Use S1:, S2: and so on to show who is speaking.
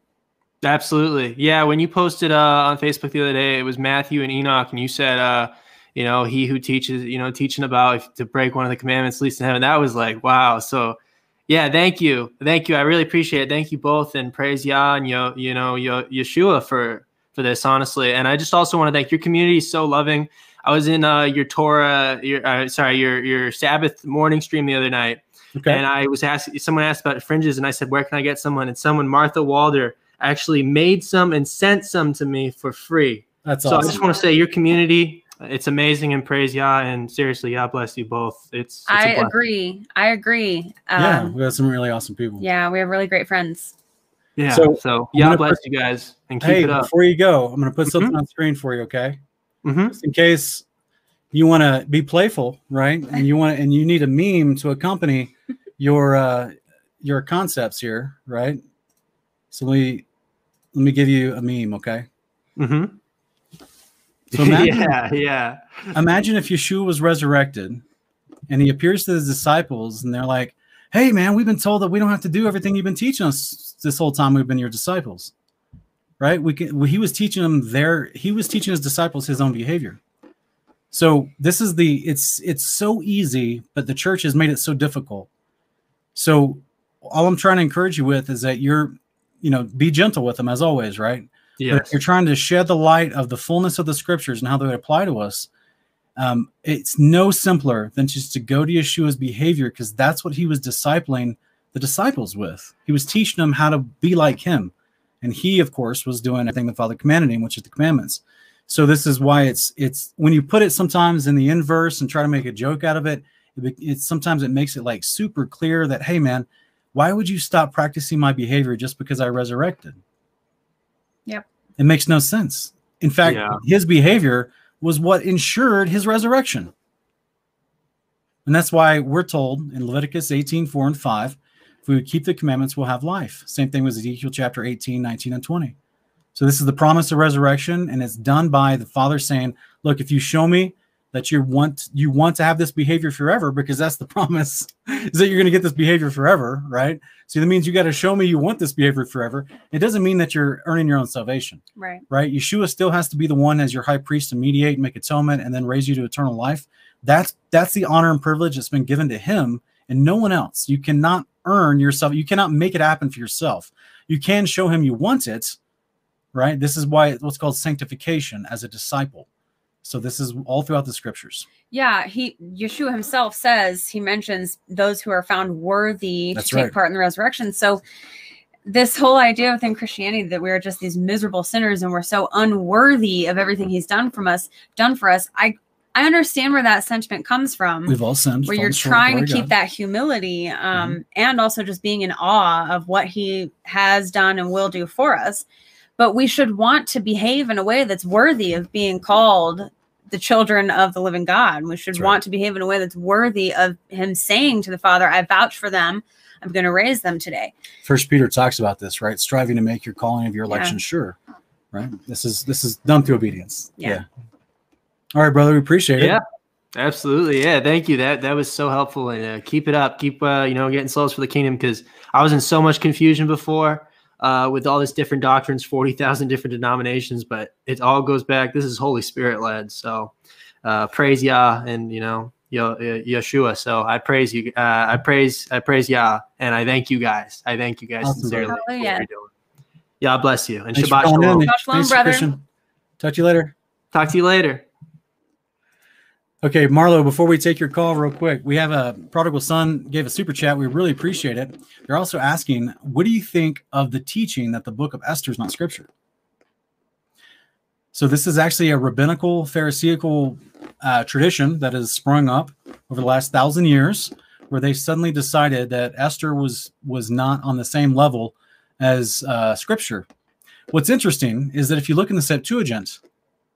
S1: Absolutely. Yeah. When you posted uh, on Facebook the other day, it was Matthew and Enoch, and you said, uh, you know, he who teaches, you know, teaching about if to break one of the commandments least in heaven. That was like, wow. So, yeah, thank you. Thank you. I really appreciate it. Thank you both. And praise Yah and, Yo, you know, Yo, Yeshua for, for this, honestly. And I just also want to thank your community so loving. I was in uh, your Torah, your uh, sorry, your your Sabbath morning stream the other night,
S2: Okay.
S1: and I was asking someone asked about fringes, and I said, "Where can I get someone?" And someone, Martha Walder, actually made some and sent some to me for free.
S2: That's awesome.
S1: so I just want to say, your community, it's amazing, and praise Yah, and seriously, God bless you both. It's, it's a
S3: I
S1: blessing.
S3: agree. I agree.
S2: yeah,
S3: Um,
S2: we got some really awesome people.
S3: yeah, we have really great friends.
S1: Yeah.
S2: So,
S1: So, Yah bless
S2: put-
S1: you guys, and keep
S2: Hey,
S1: it up.
S2: before you go, I'm going to put something
S1: Mhm.
S2: on screen for you, okay?
S1: hmm
S2: just in case you want to be playful, right? And you want and you need a meme to accompany your uh your concepts here, right? So let me let me give you a meme, okay?
S1: Mm-hmm.
S2: So imagine,
S1: yeah, yeah.
S2: imagine if Yeshua was resurrected and he appears to his disciples and they're like, "Hey man, we've been told that we don't have to do everything you've been teaching us this whole time we've been your disciples." Right? We can, he was teaching them their he was teaching his disciples his own behavior. So this is the it's it's so easy, but the church has made it so difficult. So all I'm trying to encourage you with is that you're, you know, be gentle with them as always, right? But if you're trying to shed the light of the fullness of the scriptures and how they apply to us, um, it's no simpler than just to go to Yeshua's behavior because that's what he was discipling the disciples with. He was teaching them how to be like him. And he, of course, was doing everything the Father commanded him, which is the commandments. So this is why it's it's when you put it sometimes in the inverse and try to make a joke out of it, it be- it's sometimes it makes it like super clear that hey man, why would you stop practicing my behavior just because I resurrected?
S3: Yep.
S2: It makes no sense. In fact,
S1: Yeah.
S2: his behavior was what ensured his resurrection. And that's why we're told in Leviticus 18, 4 and 5, if we would keep the commandments, we'll have life. Same thing with Ezekiel chapter 18, 19, and 20. So this is the promise of resurrection, and it's done by the Father saying, Look, if you show me that you want you want to have this behavior forever, because that's the promise, is that you're going to get this behavior forever, right? So that means you got to show me you want this behavior forever. It doesn't mean that you're earning your own salvation
S3: Right.
S2: right? Yeshua still has to be the one as your high priest to mediate and make atonement and then raise you to eternal life. That's that's the honor and privilege that's been given to him and no one else. You cannot earn yourself. You cannot make it happen for yourself. You can show him you want it, right? This is why it's what's called sanctification as a disciple. So this is all throughout the scriptures.
S3: Yeah, he Yeshua himself says he mentions those who are found worthy
S2: That's
S3: to take part in the resurrection. So this whole idea within Christianity that we're just these miserable sinners and we're so unworthy of everything he's done from us, done for us. I I understand where that sentiment comes from.
S2: We've all sinned.
S3: where you're
S2: short of the
S3: trying to keep
S2: God.
S3: that humility um, and also just being in awe of what he has done and will do for us. But we should want to behave in a way that's worthy of being called the children of the living God. We should
S2: That's right.
S3: want to behave in a way that's worthy of him saying to the Father, I vouch for them. I'm going to raise them today.
S2: First Peter talks about this, right? Striving to make your calling of your
S3: Yeah.
S2: election sure. Right? This is this is done through obedience.
S3: Yeah.
S2: All right, brother. We appreciate it.
S1: Yeah, absolutely. Yeah, thank you. That that was so helpful, and uh, keep it up. Keep uh, you know getting souls for the kingdom because I was in so much confusion before uh, with all this different doctrines, forty thousand different denominations, but it all goes back. This is Holy Spirit led. So uh, praise Yah and you know Yo- Yeshua. So I praise you. Uh, I praise I praise Yah, and I thank you guys. I thank you guys
S2: Awesome,
S1: sincerely.
S3: brother.
S1: for what
S3: Hallelujah.
S1: you're doing. Yah bless you and
S2: Thanks for
S1: Shabbat Shalom.
S3: Shabbat shalom,
S2: Thanks,
S3: brother.
S2: Christian. Talk to you later.
S1: Talk to you later.
S2: Okay, Marlo, before we take your call real quick, we have a prodigal son gave a super chat. We really appreciate it. They're also asking, what do you think of the teaching that the book of Esther is not scripture? So this is actually a rabbinical, Pharisaical uh, tradition that has sprung up over the last thousand years, where they suddenly decided that Esther was was not on the same level as uh, Scripture. What's interesting is that if you look in the Septuagint,